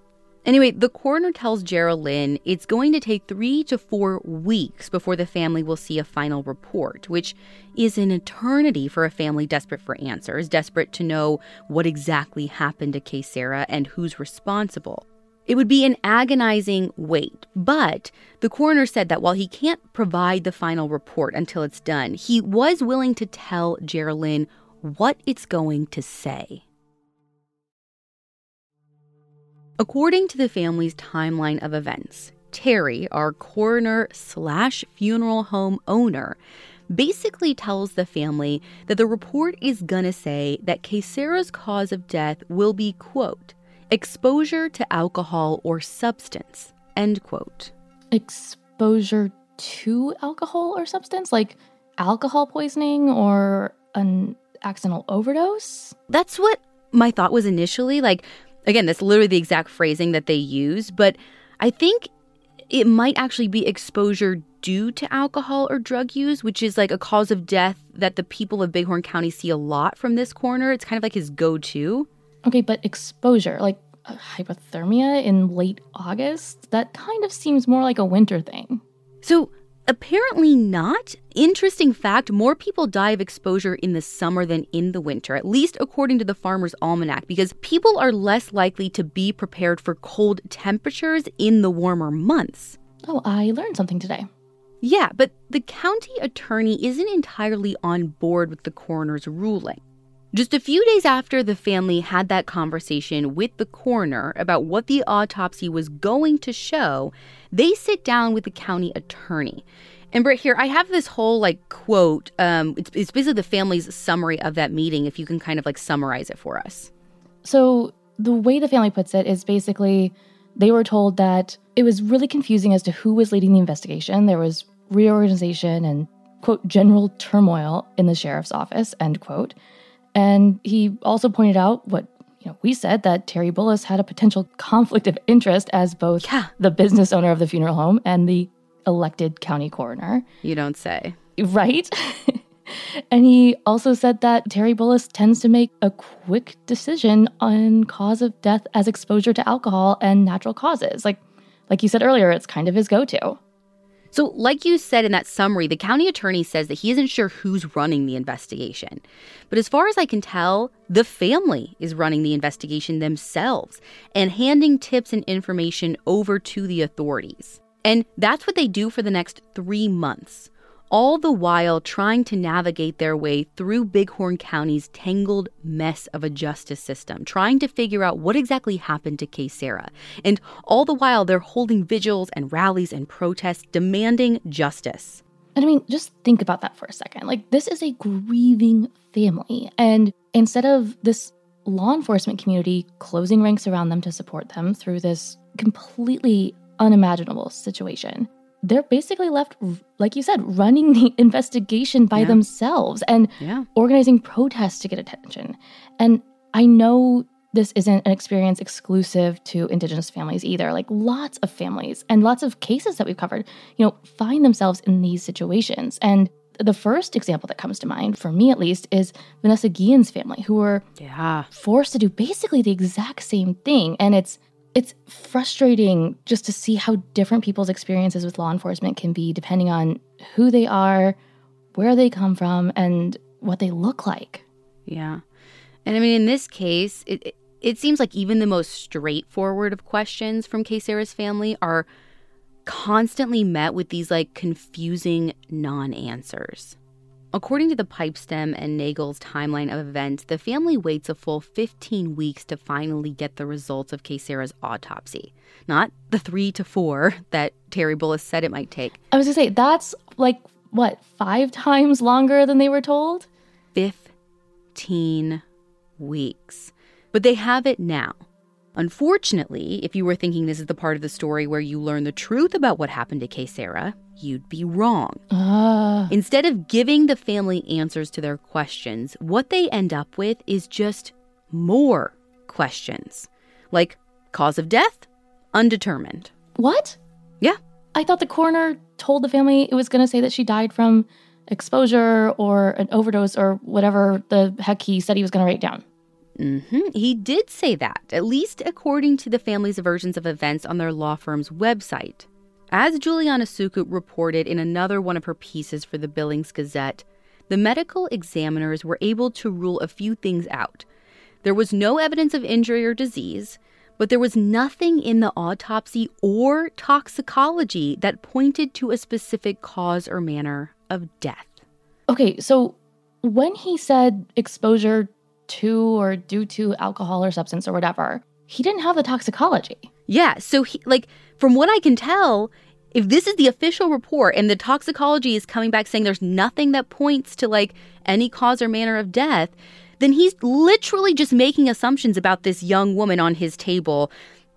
Anyway, the coroner tells Geraldine it's going to take three to four weeks before the family will see a final report, which is an eternity for a family desperate for answers, desperate to know what exactly happened to Kaysera and who's responsible. It would be an agonizing wait, but the coroner said that while he can't provide the final report until it's done, he was willing to tell Geraldine what it's going to say. According to the family's timeline of events, Terry, our coroner slash funeral home owner, basically tells the family that the report is gonna say that Kaysera's cause of death will be, quote, exposure to alcohol or substance, end quote. Exposure to alcohol or substance? Like alcohol poisoning or an accidental overdose? That's what my thought was initially. Like, again, that's literally the exact phrasing that they use, but I think it might actually be exposure due to alcohol or drug use, which is like a cause of death that the people of Bighorn County see a lot from this coroner. It's kind of like his go to. Okay, but exposure, like uh, hypothermia in late August, that kind of seems more like a winter thing. So Apparently not. Interesting fact more people die of exposure in the summer than in the winter, at least according to the Farmer's Almanac, because people are less likely to be prepared for cold temperatures in the warmer months. Oh, I learned something today. Yeah, but the county attorney isn't entirely on board with the coroner's ruling. Just a few days after the family had that conversation with the coroner about what the autopsy was going to show, they sit down with the county attorney. And Britt, here I have this whole like quote. Um, it's, it's basically the family's summary of that meeting. If you can kind of like summarize it for us. So the way the family puts it is basically they were told that it was really confusing as to who was leading the investigation. There was reorganization and quote general turmoil in the sheriff's office end quote and he also pointed out what you know, we said that Terry Bullis had a potential conflict of interest as both yeah. the business owner of the funeral home and the elected county coroner. You don't say. Right? and he also said that Terry Bullis tends to make a quick decision on cause of death as exposure to alcohol and natural causes. Like like you said earlier, it's kind of his go-to. So, like you said in that summary, the county attorney says that he isn't sure who's running the investigation. But as far as I can tell, the family is running the investigation themselves and handing tips and information over to the authorities. And that's what they do for the next three months all the while trying to navigate their way through Bighorn County's tangled mess of a justice system, trying to figure out what exactly happened to Kaysera. And all the while, they're holding vigils and rallies and protests demanding justice. And I mean, just think about that for a second. Like, this is a grieving family. And instead of this law enforcement community closing ranks around them to support them through this completely unimaginable situation, they're basically left, like you said, running the investigation by yeah. themselves and yeah. organizing protests to get attention. And I know this isn't an experience exclusive to Indigenous families either. Like lots of families and lots of cases that we've covered, you know, find themselves in these situations. And the first example that comes to mind, for me at least, is Vanessa Guillen's family, who were yeah. forced to do basically the exact same thing. And it's it's frustrating just to see how different people's experiences with law enforcement can be depending on who they are, where they come from, and what they look like. Yeah. And I mean, in this case, it, it seems like even the most straightforward of questions from Kaysera's family are constantly met with these like confusing non answers. According to the Pipestem and Nagle's timeline of events, the family waits a full 15 weeks to finally get the results of Kaysera's autopsy, not the three to four that Terry Bullis said it might take. I was gonna say, that's like, what, five times longer than they were told? 15 weeks. But they have it now. Unfortunately, if you were thinking this is the part of the story where you learn the truth about what happened to Kaysera, you'd be wrong. Uh. Instead of giving the family answers to their questions, what they end up with is just more questions. Like cause of death? Undetermined. What? Yeah. I thought the coroner told the family it was going to say that she died from exposure or an overdose or whatever the heck he said he was going to write down. Mm-hmm. He did say that, at least according to the family's versions of events on their law firm's website. As Juliana Sukup reported in another one of her pieces for the Billings Gazette, the medical examiners were able to rule a few things out. There was no evidence of injury or disease, but there was nothing in the autopsy or toxicology that pointed to a specific cause or manner of death. Okay, so when he said exposure to or due to alcohol or substance or whatever, he didn't have the toxicology. Yeah. So, he, like, from what I can tell, if this is the official report and the toxicology is coming back saying there's nothing that points to like any cause or manner of death, then he's literally just making assumptions about this young woman on his table